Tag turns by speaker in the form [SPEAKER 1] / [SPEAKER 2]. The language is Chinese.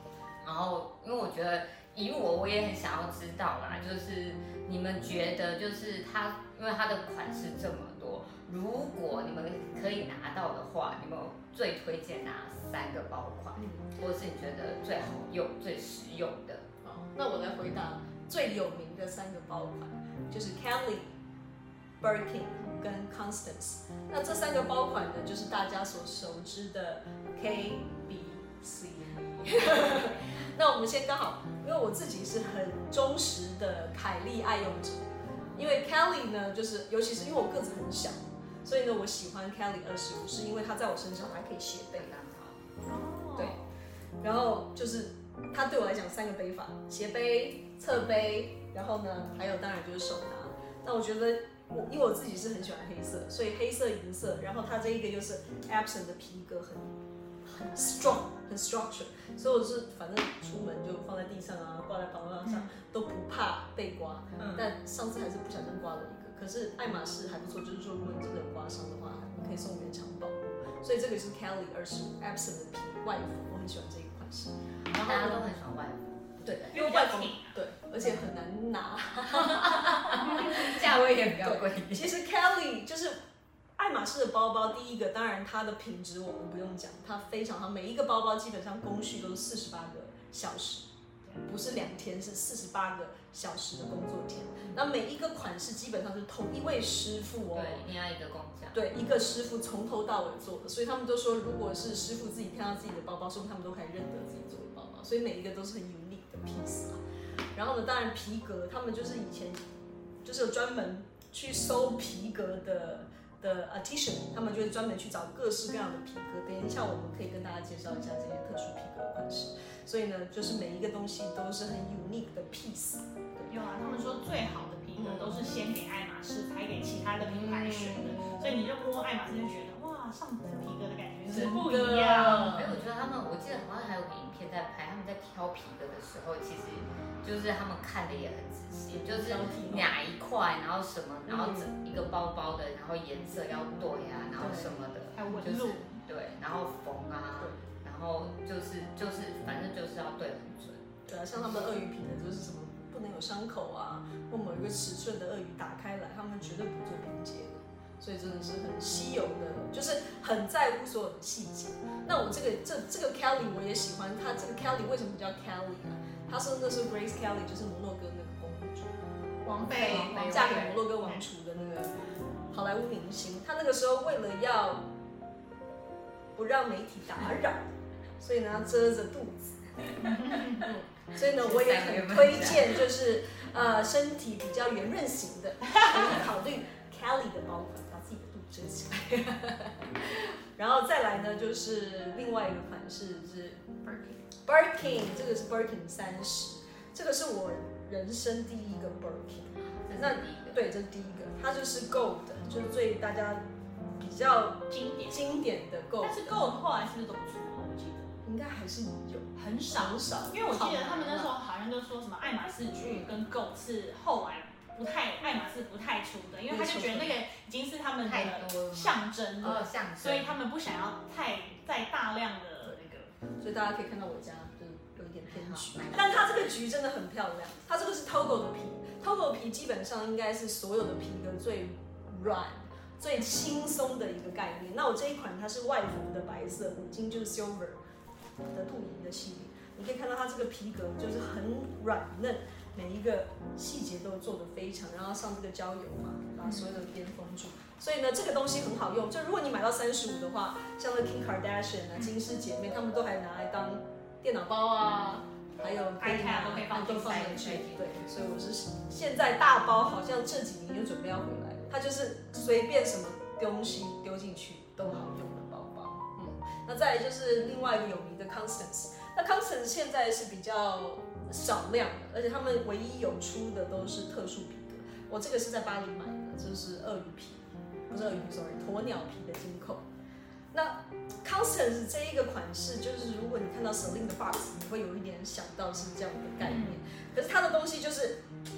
[SPEAKER 1] 然后，因为我觉得以我，我也很想要知道啦，就是你们觉得，就是它，因为它的款式这么多，如果你们可以拿到的话，你们最推荐哪三个包款，或是你觉得最好用、最实用的？
[SPEAKER 2] 好，那我来回答最有名的三个包款，就是 Kelly、Birkin 跟 Constance。那这三个包款呢，就是大家所熟知的 K、B、C。那我们先刚好，因为我自己是很忠实的凯莉爱用者，因为 Kelly 呢，就是尤其是因为我个子很小，所以呢，我喜欢 Kelly 二十五，是因为它在我身上还可以斜背。对，然后就是它对我来讲三个背法：斜背、侧背，然后呢，还有当然就是手拿。那我觉得我因为我自己是很喜欢黑色，所以黑色、银色，然后它这一个又是 Epson 的皮革很很 strong，很 structure，所以我是反正出门就放在地上啊，挂在防浪上都不怕被刮。
[SPEAKER 3] 嗯
[SPEAKER 2] 但上次还是不小心刮了一个，可是爱马仕还不错，就是说如果你真的有刮伤的话，你可以送原厂保护。所以这个是 Kelly 二十五 Epson 的皮外服，我很喜欢这一个款式。然
[SPEAKER 1] 大家
[SPEAKER 2] 后
[SPEAKER 1] 都
[SPEAKER 2] 呢，
[SPEAKER 1] 很喜欢外服，
[SPEAKER 2] 对，
[SPEAKER 3] 因为比较
[SPEAKER 2] 外服
[SPEAKER 3] 挺
[SPEAKER 2] 对，而且很难拿。
[SPEAKER 1] 价位也比较贵一点。
[SPEAKER 2] 其实 Kelly 就是爱马仕的包包，第一个当然它的品质我们不用讲，它非常好，每一个包包基本上工序都是四十八个小时，不是两天，是四十八个小时的工作天。那每一个款式基本上是同一位师傅哦。
[SPEAKER 1] 对，一定要一个工匠。
[SPEAKER 2] 对，一个师傅从头到尾做的，所以他们都说，如果是师傅自己看到自己的包包，说不定他们都可以认得自己做的包包，所以每一个都是很 unique 的 piece 啊。然后呢，当然皮革，他们就是以前就是有专门去搜皮革的的 artisan，他们就会专门去找各式各样的皮革。等一下我们可以跟大家介绍一下这些特殊皮革的款式。所以呢，就是每一个东西都是很 unique 的 piece。
[SPEAKER 3] 有啊，他们说最好的皮革都是先给爱马仕，才给其他的品牌选的，所以你就摸爱马仕就觉得哇，上层皮革的感觉是不一样。
[SPEAKER 1] 哎，我觉得他们，我记得好像还有个影片在拍，他们在挑皮革的时候，其实就是他们看的也很仔细，就是哪一块，然后什么，然后整一个包包的，然后颜色要对啊，然后什么的，
[SPEAKER 3] 还有纹
[SPEAKER 1] 就是
[SPEAKER 3] 路，
[SPEAKER 1] 对，然后缝啊，然后就是就是反正就是要对很准。
[SPEAKER 2] 对啊，像他们鳄鱼皮的就是什么不能有伤口啊，或某一个尺寸的鳄鱼打开来，他们绝对不做拼接的，所以真的是很稀有的，就是很在乎所有的细节。那我这个这这个 Kelly 我也喜欢，她这个 Kelly 为什么叫 Kelly 呢？她说那是 Grace Kelly，就是摩洛哥那个公主，
[SPEAKER 3] 王妃
[SPEAKER 1] 王妃
[SPEAKER 2] 嫁给摩洛哥
[SPEAKER 3] 嗯
[SPEAKER 2] 王储的那个好莱坞明星。她那个时候为了要不让媒体打扰，所以呢她遮着肚子。嗯所以呢，我也很推荐，就是呃，身体比较圆润型的，可以考虑 Kelly 的包款，把自己的肚子遮起来。然后再来呢，就是另外一个款式是 Birkin，这个是 Birkin 三十，这个是我人生第一个 Birkin。
[SPEAKER 1] 这
[SPEAKER 2] 那
[SPEAKER 1] 是第一个。
[SPEAKER 2] 对，这是第一个，它就是 Gold，就是最大家比较
[SPEAKER 3] 经典。
[SPEAKER 2] 经典的 Gold，
[SPEAKER 3] 但是 Gold 后来是不是都不出了？我记得
[SPEAKER 2] 应该还是有，
[SPEAKER 3] 很少
[SPEAKER 2] 很少，
[SPEAKER 3] 因为我记得他们那时候好像就说什么爱马仕剧跟 Gold 是后来不太爱马仕不太出的，因为他就觉得那个已经是他们
[SPEAKER 1] 太
[SPEAKER 3] 的
[SPEAKER 1] 多了，
[SPEAKER 3] 象征了
[SPEAKER 1] 哦，。象征，
[SPEAKER 3] 所以他们不想要太再大量的那个，
[SPEAKER 2] 所以大家可以看到我家就是有一点偏橘
[SPEAKER 1] 好，
[SPEAKER 2] 但它这个橘真的很漂亮，它这个是 Togo 的皮，Togo 皮基本上应该是所有的皮革最软、最轻松的一个概念。那我这一款它是外服的白色，五金就是 silver 的镀银的系列，你可以看到它这个皮革就是很软嫩，每一个细节都做得非常，然后上这个胶油嘛，把所有的边封住，所以呢，这个东西很好用。就如果你买到三十五的话，像那 Kim Kardashian 啊、
[SPEAKER 3] 嗯
[SPEAKER 2] 金氏姐妹，她们都还拿来当电脑包啊，还有可以
[SPEAKER 3] iPad
[SPEAKER 2] 拿
[SPEAKER 3] 都可以放
[SPEAKER 2] 都放
[SPEAKER 1] 进
[SPEAKER 2] 进
[SPEAKER 1] 去
[SPEAKER 2] 去。对，所以我是现在大包，好像这几年又准备要回来，它就是随便什么东西丢进去都好用的包包。嗯，那再来就是另外一个有名的 Constance，那 Constance 现在是比较少量的，而且他们唯一有出的都是特殊皮革。我这个是在巴黎买的，就是鳄鱼皮，不是鳄鱼皮，sorry，鸵鸟皮的金扣。那 Constance 这一个款式，就是如果你看到 Celine 的 box，你会有一点想到是这样的概念。可是它的东西就是，